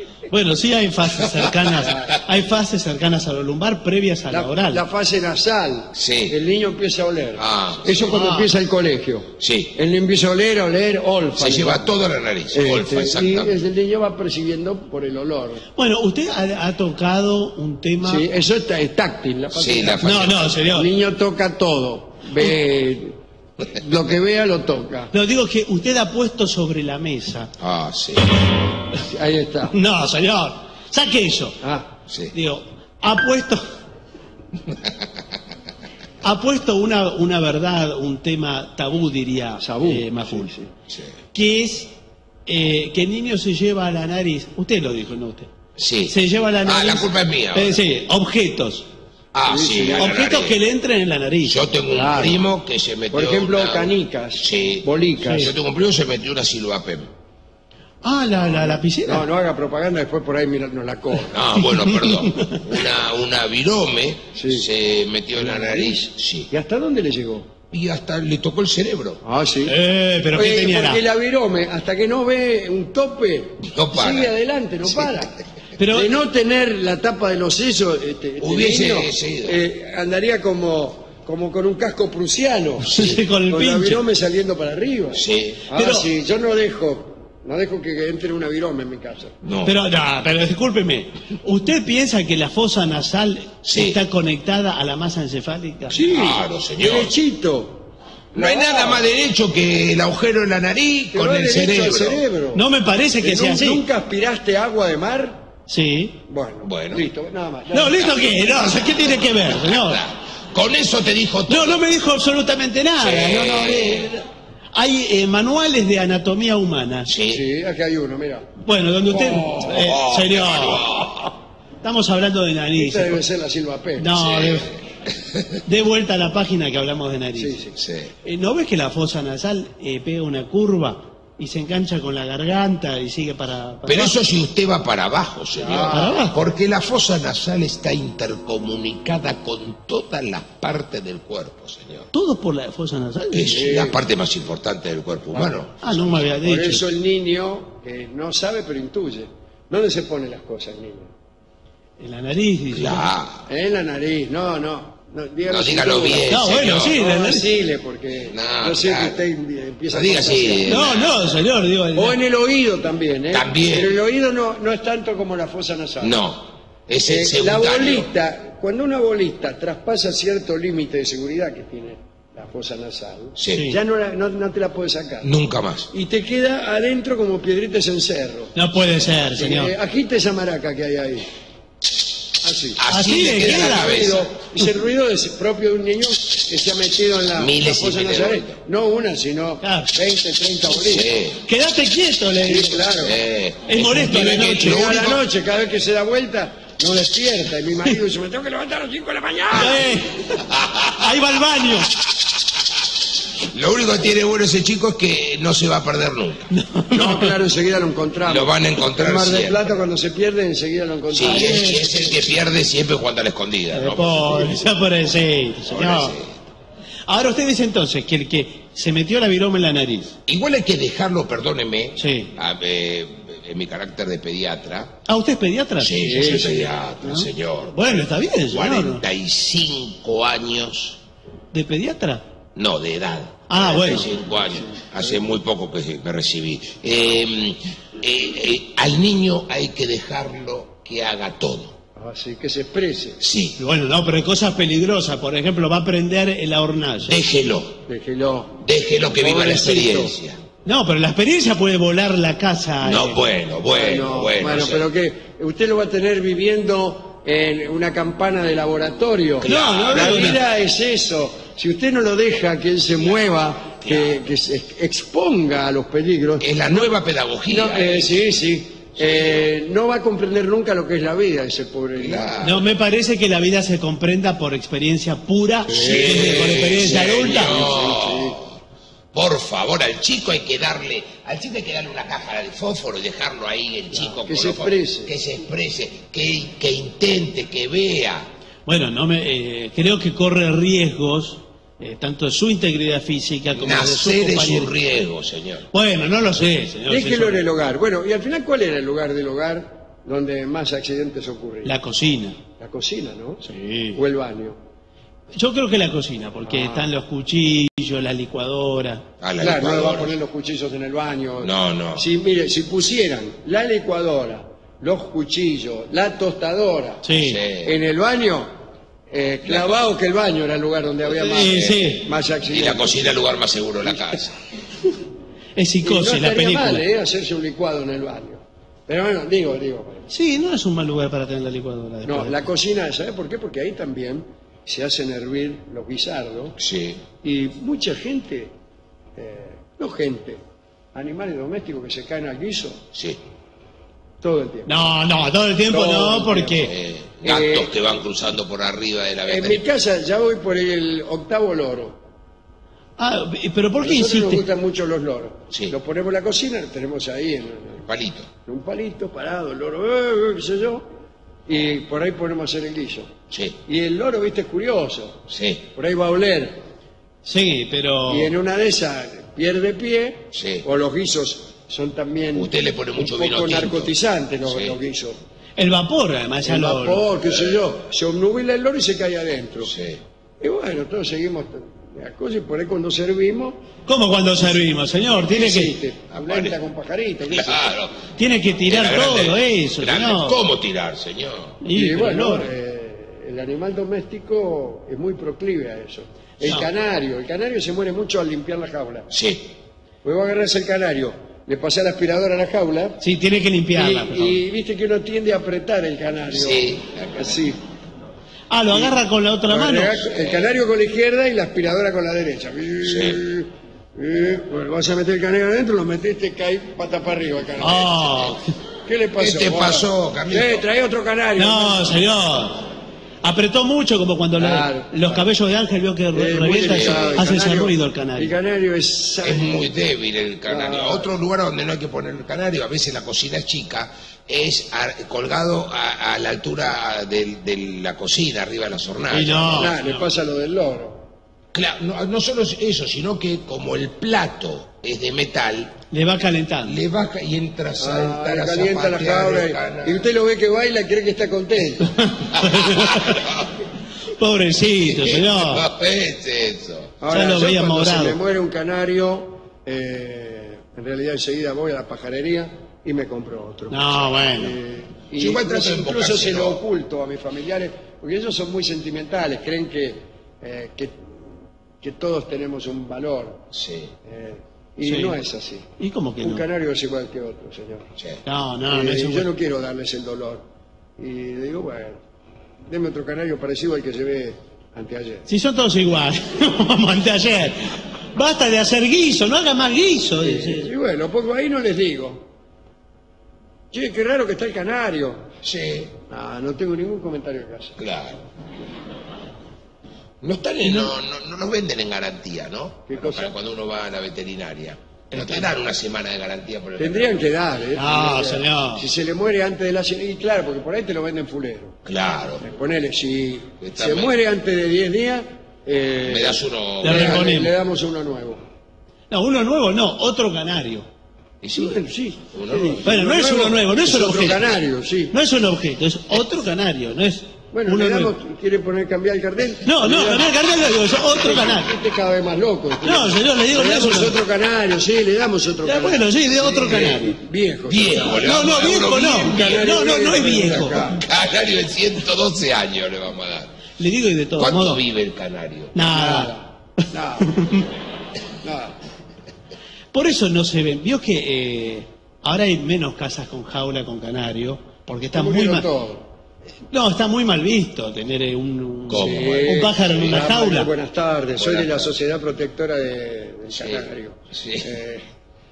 Bueno, sí hay fases cercanas, hay fases cercanas a lo lumbar previas a la, La, oral. la fase nasal. Sí. El niño empieza a oler. Ah, Eso cuando Ah. empieza el colegio. Sí. Él empieza a oler, a oler, olfa. Se lleva todo a la nariz. Este, Olfa, y exactamente. el niño va percibiendo por el olor. Bueno, usted ha, ha tocado un tema... Sí, eso está, es táctil. La fase Sí, la táctil. No, no, El señor. niño toca todo. Ve, lo que vea lo toca. No, digo que usted ha puesto sobre la mesa. Ah, sí. Ahí está. No, señor. Saque eso. Ah, sí. Digo, ha puesto. ha puesto una, una verdad, un tema tabú, diría sabú. eh, Majul, Sí, sí. Sí. que es eh, que el niño se lleva a la nariz. Usted lo dijo, no usted. Sí. Se lleva a la Ah, nariz. la culpa es mía. Eh, sí, objetos. Ah, Sí, sí. sí. a la Objetos nariz. que le entren en la nariz. Yo tengo un Claro. primo que se metió... Por ejemplo, una- canicas, Sí. bolicas. Yo tengo un primo que se metió una silvapem. Ah, la, la lapicera. No, no haga propaganda, después por ahí mira, nos la cobra. Ah, bueno, perdón. Una, una virome Sí. se metió en la nariz, sí. ¿Y hasta dónde le llegó? Y hasta le tocó el cerebro. Ah, sí. Eh, pero ¿qué Eh, tenía porque la- la virome, hasta que no ve un tope, No para. sigue adelante, no Sí. para. Pero- de no tener la tapa de los sesos, este, este Hubiese niño, sido. eh, andaría como, como con un casco prusiano, Sí, con el la pinche. virome saliendo para arriba. Sí. Ah, Pero- sí, yo no dejo, no dejo que entre una virome en mi casa. No. Pero, no, pero discúlpeme. ¿Usted piensa que la fosa nasal Sí. está conectada a la masa encefálica? Sí, Claro, señor. derechito. no hay nada más derecho que el agujero en la nariz Te con el cerebro. No me parece que ¿Que sea así. ¿Nunca aspiraste agua de mar? Sí. Bueno, Bueno. listo, nada más. No, listo qué, no, o sea, ¿qué tiene que ver, señor? Claro. Con eso te dijo todo. No, no me dijo absolutamente nada. Sí. No, no, eh, hay eh, manuales de anatomía humana. Sí. Sí, aquí hay uno, mira. Bueno, donde usted, Oh, eh, oh, señor, Estamos hablando de nariz. Esta debe ser la Silva Pérez. No, Sí. de, de vuelta a la página que hablamos de nariz. Sí, sí. Sí. ¿No ves que la fosa nasal eh, pega una curva y se engancha con la garganta y sigue para, para Pero abajo? eso si usted va para abajo, señor. para abajo. Porque la fosa nasal está intercomunicada con todas las partes del cuerpo, señor. ¿Todo por la fosa nasal? Es la parte más importante del cuerpo humano. Ah, no me había Por dicho. eso el niño que no sabe pero intuye. ¿Dónde se pone las cosas el niño? En la nariz, dice. Claro. En la nariz, no, no. No, dígalo, No, dígalo bien, No, bueno, señor. sí, No, porque No, sé claro. que usted empieza No diga así. No, no, señor, digo. O en el oído también, ¿eh? También. Pero el oído no, no es tanto como la fosa nasal. No, es el Eh, la bolita, cuando una bolita traspasa cierto límite de seguridad que tiene la fosa nasal, Sí. ya no, la- no, no te la puedes sacar. Nunca más. Y te queda adentro como piedritas en cerro. No puede ser, señor. Eh, agita esa maraca que hay ahí. Así. Así, Así le le queda la queda. cabeza. Ruido, ese ruido es propio de un niño que se ha metido en la, Miles la y miles bolitas. No una, sino Claro. 20, 30 bolitas. Sí. Quédate quieto, le Sí, digo. claro. Eh, Es molesto la noche. Llega la noche, cada vez que se da vuelta, no despierta. Y mi marido dice, me tengo que levantar a las 5 de la mañana. Ahí va al baño. Lo único que tiene bueno ese chico es que no se va a perder nunca. No, claro, enseguida lo encontramos. Lo van a encontrar En Mar del siempre. Plata, cuando se pierde, enseguida lo Sí, encontramos. es, es el que pierde siempre jugando a la escondida. ¿no? Pobre, ya pobrecito, señor. Pobrecito. Ahora usted dice entonces que el que se metió la viroma en la nariz. Igual hay que dejarlo, perdóneme, Sí. a- eh, en mi carácter de pediatra. Ah, ¿usted es pediatra? Sí, yo soy pediatra, señor. Bueno, está bien, señor. 45 años, ¿De pediatra? No, de edad. Ah, bueno. 45 años, hace muy poco que me recibí. Eh, eh, eh, al niño hay que dejarlo que haga todo. Así que se exprese. Sí, Bueno, no, pero hay cosas peligrosas. Por ejemplo, va a prender en la hornalla. déjelo, Déjelo. déjelo que viva la experiencia. No, pero la experiencia puede volar la casa. No, eh. bueno, bueno, bueno. sí. pero que usted lo va a tener viviendo en una campana de laboratorio. Claro, no, la no, vida es eso. Si usted no lo deja que él se mueva, que, que se exponga a los peligros, Es la nueva pedagogía. no, eh, sí, sí, eh, no va a comprender nunca lo que es la vida ese pobre niño. No, me parece que la vida se comprenda por experiencia pura, desde- por experiencia señor. adulta. Por favor, al chico hay que darle, al chico hay que darle una caja de fósforo y dejarlo ahí, el chico. que con se los- exprese. Que se exprese, que, que intente, que vea. Bueno, no me, eh, creo que corre riesgos, eh, tanto de su integridad física como de Nacer su es compañero. un riesgo, señor. Bueno, no lo sé, señor. Déjelo en el hogar. Bueno, y al final, ¿cuál era el lugar del hogar donde más accidentes ocurrían? La cocina. La cocina, ¿no? Sí. O el baño. Yo creo que la cocina, porque Ah. están los cuchillos, la licuadora. A la claro, no le va a licuadora. poner los cuchillos en el baño. No, no. Si, mire, si pusieran la licuadora, los cuchillos, la tostadora Sí. Sí. en el baño, eh, clavado que el baño era el lugar donde había más, Sí, sí. más Y accidentes. la cocina es el lugar más seguro de la casa. Es Y no psicosis, la estaría película. mal, ¿eh? hacerse un licuado en el baño. Pero bueno, digo, digo. Sí, no es un mal lugar para tener la licuadora. después. No, la cocina, ¿sabe por qué? Porque ahí también se hacen hervir los guisardos Sí. y mucha gente, eh, no gente, animales domésticos que se caen al guiso Sí. Todo el tiempo. No, no, todo el tiempo Todo no, el porque... Eh, gatos Eh, que van cruzando por arriba de la En mi ventana. casa ya voy por el octavo loro. Ah, pero ¿por qué nosotros nos insiste? gustan mucho los loros. Sí. Los ponemos en la cocina, los tenemos ahí en, en Palito. un palito parado, el loro, eh, eh, qué sé yo, y por ahí ponemos a hacer el guiso. Sí, Y el loro, viste, es curioso, sí, por ahí va a oler. Sí, pero... Y en una de esas pierde pie, Sí. o los guisos son también Usted le pone mucho un vino poco tinto. narcotizantes los, Sí. los guisos. El vapor, además, ya El lo... vapor, qué sé yo, se obnubila el loro y se cae adentro. sí. Y bueno, todos seguimos las cosas y por ahí cuando servimos, ¿Cómo cuando servimos, señor? Tiene que, existe, hablanta con pajaritos. qué sé yo. Claro. tiene que tirar Era grande- todo eso, grande. señor. ¿Cómo tirar, señor? Y, pero bueno, no. eh, el animal doméstico es muy proclive a eso. El No. canario, el canario se muere mucho al limpiar la jaula. Sí. Pues vos agarrás el canario, le pasás la aspiradora a la jaula Sí, tiene que limpiarla. y, viste que uno tiende a apretar el canario. Sí. Así. Ah, lo agarra con la otra mano. El canario con la izquierda y la aspiradora con la derecha. Y, pues vas a meter el canario adentro, lo metiste, cae pata para arriba el canario. Ah, ¿Qué le pasó? ¿Qué te pasó, Carlito? eh, trae otro canario. No, señor. Apretó mucho como cuando la- Claro, los cabellos de ángel vio que Eh, revienta delicado, hace ese canario- ruido el El canario. canario es... Es muy débil el canario. Ah. Otro lugar donde no hay que poner el canario, a veces la cocina es chica, es a- colgado a, a la altura de, de la cocina, arriba de las hornallas. Y no. Le pasa lo del loro. Claro, no, no solo es eso, sino que como el plato es de metal, Le va calentando. le baja y entra a Ah, saltar a calienta la zapatear el jaula y- usted lo ve que baila y cree que está contento. Pobrecito, señor. No es eso. Ahora, lo yo veía cuando se morado. me muere un canario, eh, en realidad enseguida voy a la pajarería y me compro otro. No, bueno. Eh, y incluso se lo oculto a mis familiares, porque ellos son muy sentimentales, creen que, eh, que, que todos tenemos un valor. Sí, eh, y Sí. no es así. ¿Y cómo que Un no? canario es igual que otro, señor. sí. No, no, no Eh, es yo igual. no quiero darles el dolor. Y le digo, bueno, deme otro canario parecido al que llevé anteayer. Si son todos iguales, como anteayer. Basta de hacer guiso, no haga más guiso. dice. Y bueno, pongo ahí no les digo. Che, qué raro que está el canario. Sí, Ah, no tengo ningún comentario que hacer. claro. No están en- no, no, no los venden en garantía, ¿no? ¿Qué cosa? Para cuando uno va a la veterinaria. No te dan una semana de garantía por el Tendrían que dar, ¿eh? No, Tendrían que dar. señor. Si se le muere antes de la... Y claro, porque por ahí te lo venden fulero. Claro. Eh, Ponele, si Está se bien. muere antes de 10 días... eh, Me das uno. Le le, damos uno nuevo. No, uno nuevo no, otro canario. Y sí, Bueno, sí. Uno Sí. nuevo. Bueno, no es uno nuevo, no es un otro objeto. canario, sí. No es un objeto, es otro canario, no es Bueno, uno le damos. ¿quiere poner cambiar el cartel? No, no, carnal, no digo, es otro canario. Este es cada vez más loco. No, señor, le digo, le damos uno- otro canario, sí, le damos otro Ya, canario. bueno, sí, de otro canario. Viejo. Viejo, le No, no, viejo uno no. canario No, no, no es viejo. Canario de 112 años le vamos a dar. Le digo y de todo ¿Cuánto modo. vive el canario? Nada. Nada. Nada. Por eso no se ven. Vio que eh, ahora hay menos casas con jaula con canario, porque está Está muy mal. No, está muy mal visto tener eh, un, un- ¿Cómo? un pájaro en una jaula. Buenas tardes, soy Buenas de la. Sociedad Protectora de, del Sí, Canario. sí. Eh,